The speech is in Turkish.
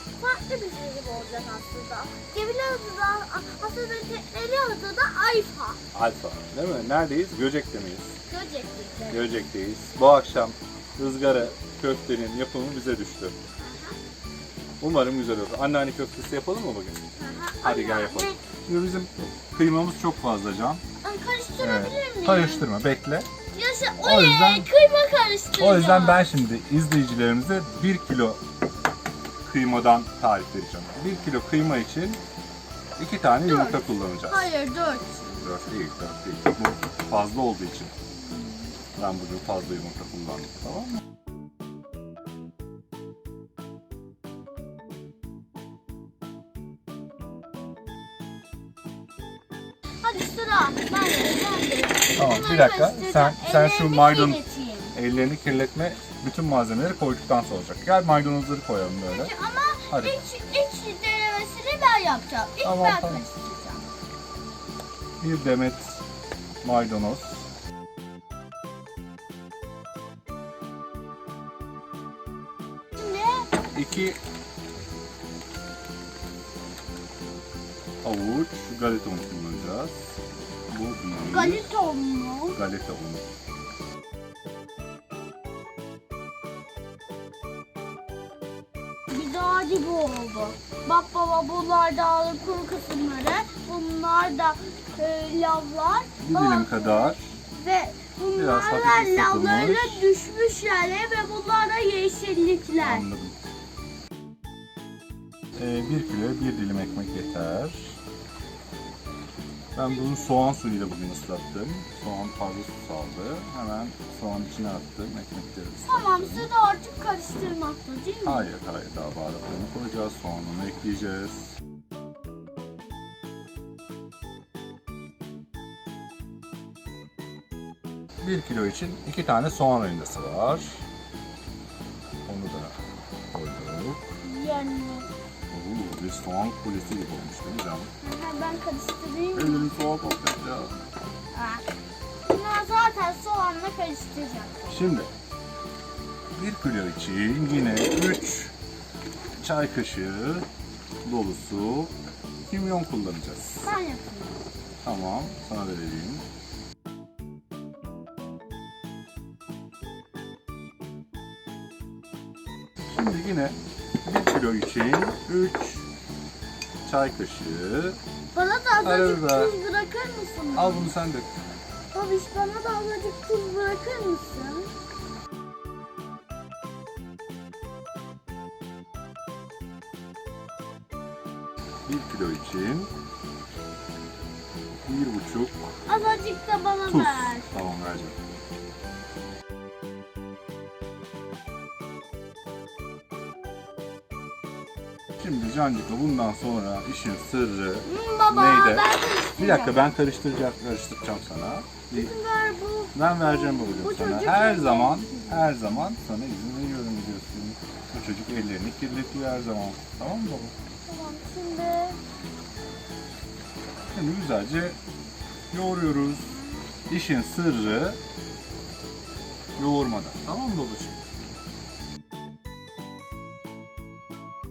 farklı bir gemi olacak aslında. Geminin adı da, aslında teknenin adı da Alfa. Alfa, değil mi? Neredeyiz? Göcek'te miyiz? Göcek'teyiz. Göcek'teyiz. Bu akşam ızgara köftenin yapımı bize düştü. Aha. Umarım güzel olur. Anneanne köftesi yapalım mı bugün? Aha. Hadi Anne, gel yapalım. Şimdi bizim kıymamız çok fazla Can. Ay karıştırabilir miyim? Karıştırma, bekle. Yaşa, O o yüzden- kıyma karıştıracağım. O yüzden ben şimdi izleyicilerimize 1 kilo kıymadan tarif vereceğim. 1 kilo kıyma için 2 tane yumurta kullanacağız. Hayır dört. 4 değil, 4 değil. Bu fazla olduğu için. Ben bugün fazla yumurta kullandım. Tamam mı? Tamam, bir dakika. Sen- sen şu maydanoz-. Ellerini kirletme, bütün malzemeleri koyduktan sonra olacak. Gel maydanozları koyalım böyle. Ama Hadi. ilk, ilk denemesini ben yapacağım. İlk Tamam, ben tamam. karıştıracağım. Bir demet maydanoz. Şimdi 2 avuç galeta unu kullanacağız. Bu bir galeta unu. galeta unu. Daha gibi oldu. Bak baba bunlar da kuru kısımları. Bunlar da e, lavlar. Bir dilim kadar Ve bunlar da lavlarla düşmüş yani ve bunlar da yeşillikler. anladım. Ee, bir kilo bir dilim ekmek yeter. Ben bunu soğan suyuyla bugün ıslattım. Soğan fazla su saldı. Hemen soğan içine attım. Ekmekleri ıslattım. Tamam sıra artık karıştırmakta değil mi? Hayır hayır daha baharatlarını koyacağız. Soğanını ekleyeceğiz. Bir kilo için iki tane soğan rendesi var. Onu da koyduk. Yani bir soğan kulesi gibi olmuş değil mi canım? ben karıştırayım. Ellerim soğan kokacak ya. Ha. Bunlar zaten soğanla karıştıracağım. Şimdi bir kilo için yine 3 çay kaşığı dolusu kimyon kullanacağız. Ben yapayım. Tamam, sana da vereyim. Şimdi yine 1 kilo için 3 çay kaşığı. Bana da azıcık Arada. tuz bırakır mısın? Al bunu sen de. Babiş bana da azıcık tuz bırakır mısın? Bir kilo için bir buçuk Azıcık da bana tuz. ver. Tamam vereceğim. Şimdi Cancık'a bundan sonra işin sırrı Hmm, baba Neydi? ben karıştıracağım. bir dakika ben karıştıracak karıştıracağım sana. Bir- Ver bu. Ben vereceğim Bu babacığım sana. Her zaman her zaman sana izin veriyorum diyorsun. Bu çocuk ellerini kirletiyor her zaman. Tamam mı baba? Tamam şimdi. Şimdi güzelce yoğuruyoruz. İşin sırrı yoğurmada. Tamam mı babacığım?